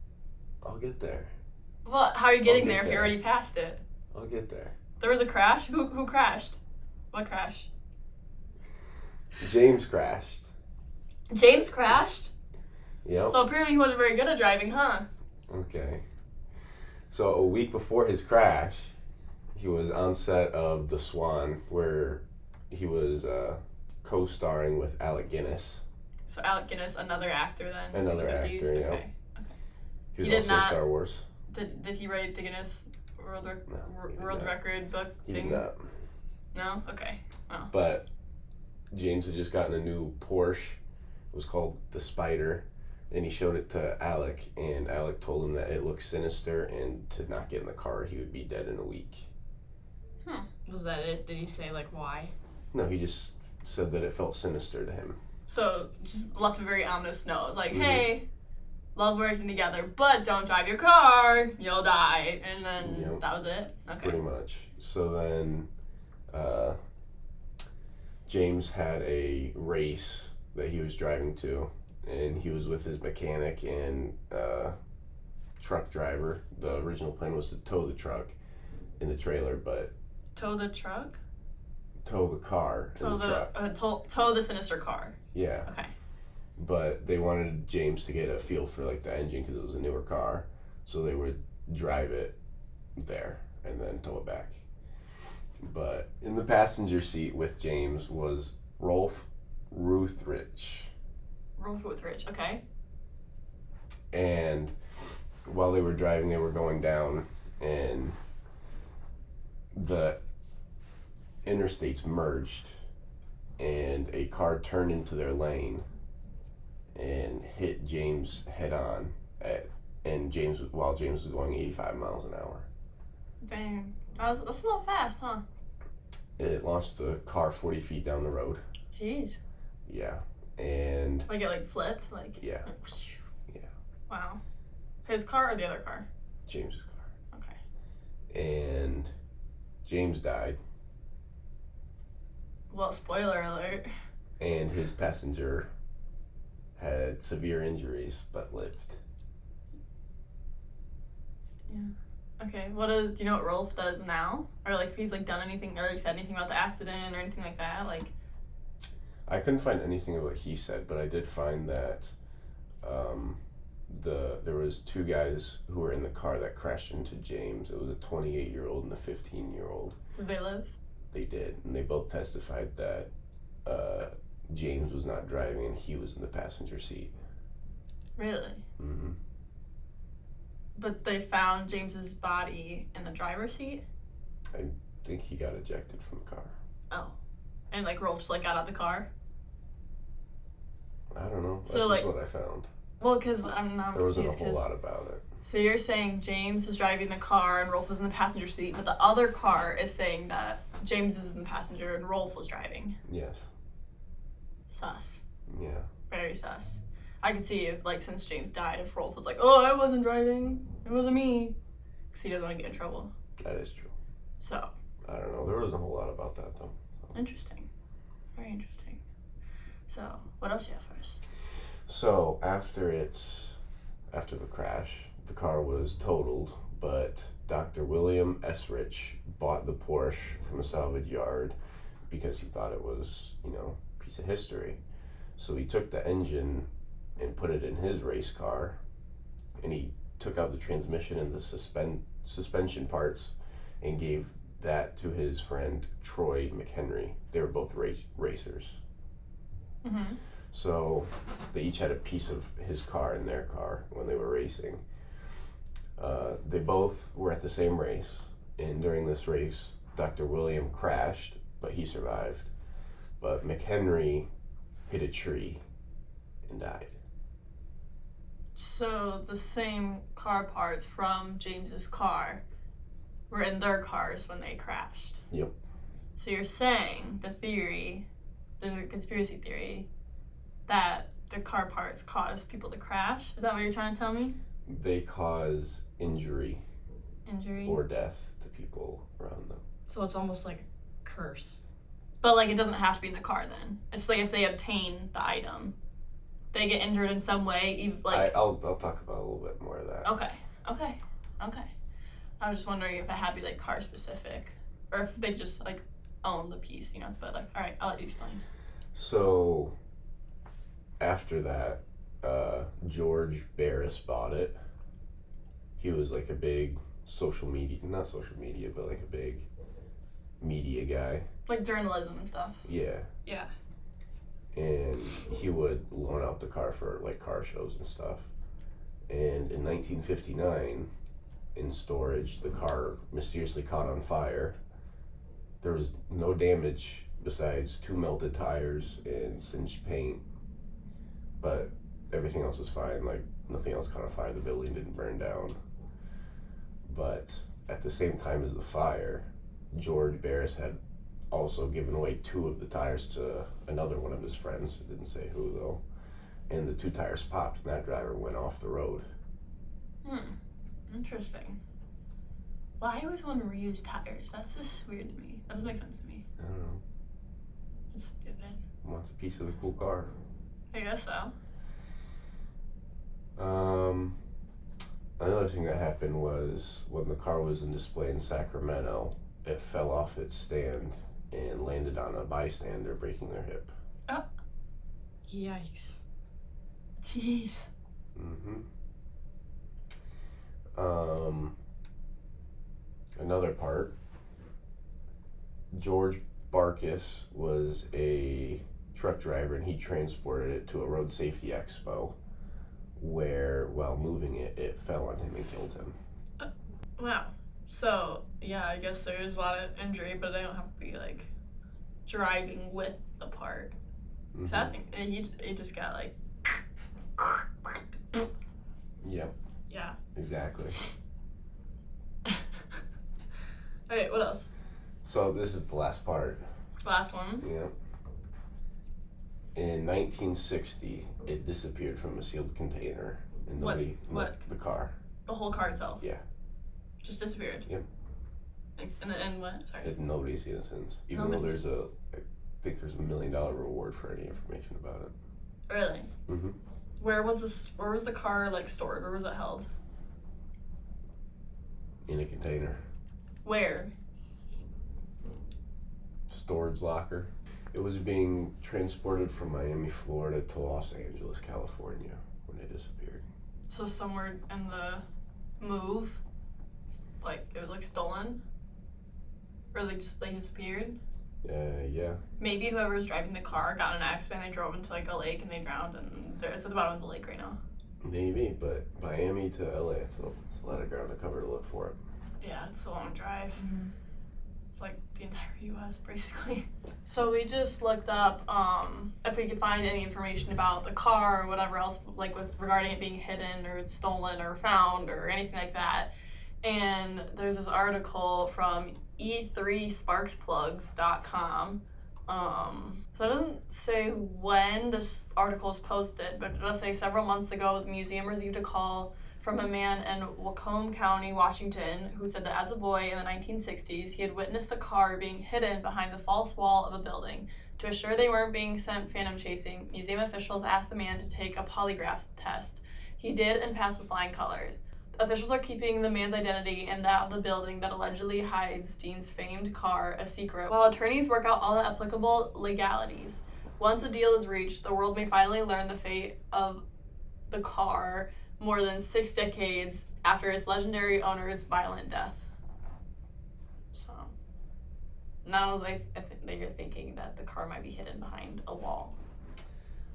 I'll get there. Well, how are you getting get there if you there. already passed it? I'll get there. There was a crash? Who who crashed? What crash? James crashed. James crashed? Yep. So apparently he wasn't very good at driving, huh? okay. So a week before his crash, he was on set of The Swan, where he was uh, co-starring with Alec Guinness. So Alec Guinness, another actor then? from the Another 50s? actor, yeah. Okay. He was He did also in not- Star Wars. Did, did he write the Guinness World, Rec- No, Wor- he did World not. Record book He thing? did not. No? Okay. but James had just gotten a new Porsche. It was called the Spider, and he showed it to Alec, and Alec told him that it looked sinister and to not get in the car, he would be dead in a week. Was that it? Did he say like why? No, he just said that it felt sinister to him. So just left a very ominous note. It's like, Mhm. hey, love working together, but don't drive your car. You'll die. And then Yep. that was it. Okay. pretty much. So then, uh, James had a race that he was driving to, and he was with his mechanic and uh, truck driver. The original plan was to tow the truck in the trailer, but Tow the truck. tow the car Tow in the, the, truck. uh, tow, tow the sinister car. Yeah, Okay. but they wanted James to get a feel for like the engine because it was a newer car, so they would drive it there and then tow it back. But in the passenger seat with James was Rolf Ruthrich. Rolf with Rich. Okay. and while they were driving they were going down and the interstates merged and a car turned into their lane and hit James head on at and James was- while James was going 85 miles an hour Dang. That was, that's a little fast, huh? it launched the car 40 feet down the road Jeez. yeah and Like it like flipped. Like. yeah like, whoosh. Yeah. Wow. His car or the other car? James's car Okay. and James died Well, spoiler alert. and his passenger had severe injuries but lived. Okay. What does do you know what Rolf does now? Or like if he's like done anything or like said anything about the accident or anything like that? Like. I couldn't find anything of what he said, but I did find that um, the there was two guys who were in the car that crashed into James. It was a 28 year old and a 15 year old. Did they live? They did, and they both testified that uh, James was not driving and he was in the passenger seat. Really? hmm But they found James's body in the driver's seat. I think he got ejected from the car. Oh. And like Rolf just like got out the car. I don't know. That's So, just like- what I found. Well, because I'm not There wasn't a confused. whole 'cause- lot about it. So you're saying James was driving the car and Rolf was in the passenger seat, but the other car is saying that James was in the passenger and Rolf was driving. Yes. Sus. Yeah. Very sus. I could see if, like, since James died, if Rolf was like, oh, I wasn't driving, it wasn't me. Because he doesn't want to get in trouble. That is true. So, I don't know. There wasn't a whole lot about that though. interesting. Very interesting. So, what else you have for us? So after it, after the crash, the car was totaled, but Dr. William Esrich bought the Porsche from a salvage yard because he thought it was, you know, a piece of history. So he took the engine and put it in his race car, and he took out the transmission and the suspend suspension parts, and gave that to his friend Troy McHenry. They were both race racers. Mm-hmm. So they each had a piece of his car in their car when they were racing. Uh, they both were at the same race, and during this race, Dr. William crashed, but he survived. But McHenry hit a tree and died. So, the same car parts from James's car were in their cars when they crashed. Yep. So you're saying the theory, there's a conspiracy theory, that the car parts cause people to crash. Is that what you're trying to tell me? They cause injury Injury. or death to people around them. So it's almost like a curse. but like it doesn't have to be in the car then. It's like if they obtain the item, they get injured in some way. Even like I, I'll, I'll talk about a little bit more of that. okay, okay, okay. I was just wondering if it had to be like car specific, or if they just like own the piece, you know. But like, all right, I'll let you explain. So after that, uh, George Barris bought it. He was like a big social media, not social media, but like a big media guy. Like journalism and stuff. Yeah. Yeah. And he would loan out the car for like car shows and stuff. And in 1959, in storage, the car mysteriously caught on fire. There was no damage besides two melted tires and singed paint, but everything else was fine. Like nothing else caught on fire. The building didn't burn down. But at the same time as the fire, George Barris had also given away two of the tires to another one of his friends. It didn't say who though. And the two tires popped, and that driver went off the road. Hmm. Interesting. Why would someone reuse tires? That's just weird to me. That doesn't make sense to me. I don't know. It's stupid. Wants a piece of the cool car. I guess so. Um, another thing that happened was when the car was in display in Sacramento, it fell off its stand and landed on a bystander, breaking their hip. Yikes. Jeez. Mm-hmm. Um, another part. George Barkis was a truck driver and he transported it to a road safety expo where, while moving it, it fell on him and killed him. Wow. So yeah, I guess there is a lot of injury, but I don't have to be like driving with the part. So I Mhm. think and he he just got like Yep, yeah. exactly. All right, what else? So, this is the last part. Last one. Yeah. In 1960, it disappeared from a sealed container, and What- nobody what? the car. The whole car itself. Yeah. Just disappeared. Yep. And, and, and what? Sorry. It, nobody's seen it since, even Nobody's- though there's a, I think there's a million dollar reward for any information about it. Really? Mhm. Where was this? Where was the car like stored? Where was it held? In a container, Where? storage locker. It was being transported from Miami, Florida, to Los Angeles, California, when it disappeared. So somewhere in the move, s- like it was like stolen, or like just like disappeared. Uh, yeah. Maybe whoever was driving the car got in an accident. They drove into like a lake and they drowned, and they're- it's at the bottom of the lake right now. Maybe, but Miami to LA, it's a, it's a lot of ground to cover to look for it. Yeah, it's a long drive. It's like the entire U.S. basically. So we just looked up um, if we could find any information about the car or whatever else, like with regarding it being hidden or stolen or found or anything like that. And there's this article from E e3sparksplugs.com. Um, so it doesn't say when this article is posted, but it does say several months ago the museum received a call from a man in Wacombe County, Washington, who said that as a boy in the 1960s, he had witnessed the car being hidden behind the false wall of a building. To assure they weren't being sent phantom chasing, museum officials asked the man to take a polygraph test. He did and passed with flying colors. Officials are keeping the man's identity and that of the building that allegedly hides Dean's famed car a secret, while attorneys work out all the applicable legalities. Once a deal is reached, the world may finally learn the fate of the car more than six decades after its legendary owner's violent death. So now they, I think they're thinking that the car might be hidden behind a wall,